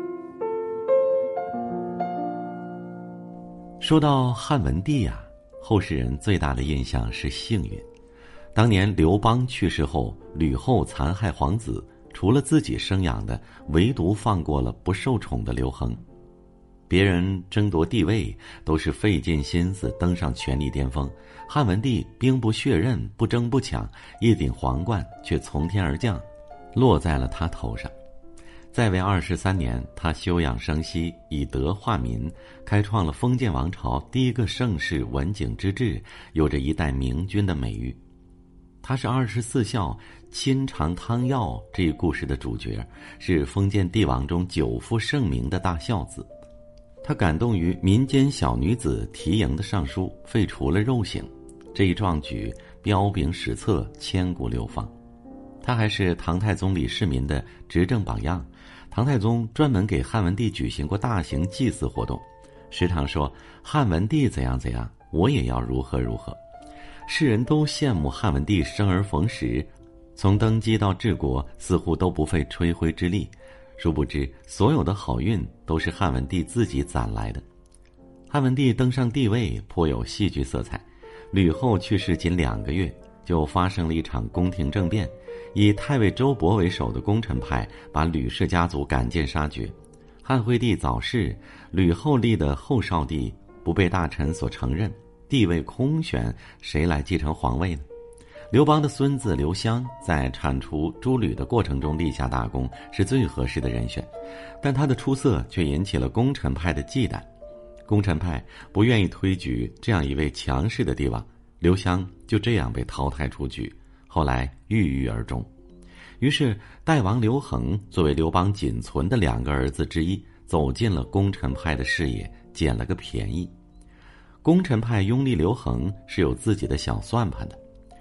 说到汉文帝呀，后世人最大的印象是幸运。当年刘邦去世后，吕后残害皇子，除了自己生养的，唯独放过了不受宠的刘恒。别人争夺帝位都是费尽心思登上权力巅峰，汉文帝兵不血刃，不争不抢，一顶皇冠却从天而降，落在了他头上。在位二十三年，他休养生息，以德化民，开创了封建王朝第一个盛世文景之治，有着一代明君的美誉。他是二十四孝亲尝汤药这一故事的主角，是封建帝王中久负盛名的大孝子。他感动于民间小女子提营的上书，废除了肉刑，这一壮举彪炳史册，千古流芳。他还是唐太宗李世民的执政榜样。唐太宗专门给汉文帝举行过大型祭祀活动，时常说汉文帝怎样怎样，我也要如何如何。世人都羡慕汉文帝生而逢时，从登基到治国似乎都不费吹灰之力。殊不知，所有的好运都是汉文帝自己攒来的。汉文帝登上帝位颇有戏剧色彩。吕后去世仅两个月，就发生了一场宫廷政变，以太尉周勃为首的功臣派把吕氏家族赶尽杀绝。汉惠帝早逝，吕后立的后少帝不被大臣所承认。地位空悬，谁来继承皇位呢？刘邦的孙子刘襄在铲除诸吕的过程中立下大功，是最合适的人选。但他的出色却引起了功臣派的忌惮，功臣派不愿意推举这样一位强势的帝王，刘襄就这样被淘汰出局，后来郁郁而终。于是代王刘恒作为刘邦仅存的两个儿子之一，走进了功臣派的视野，捡了个便宜。功臣派拥立刘恒是有自己的小算盘的。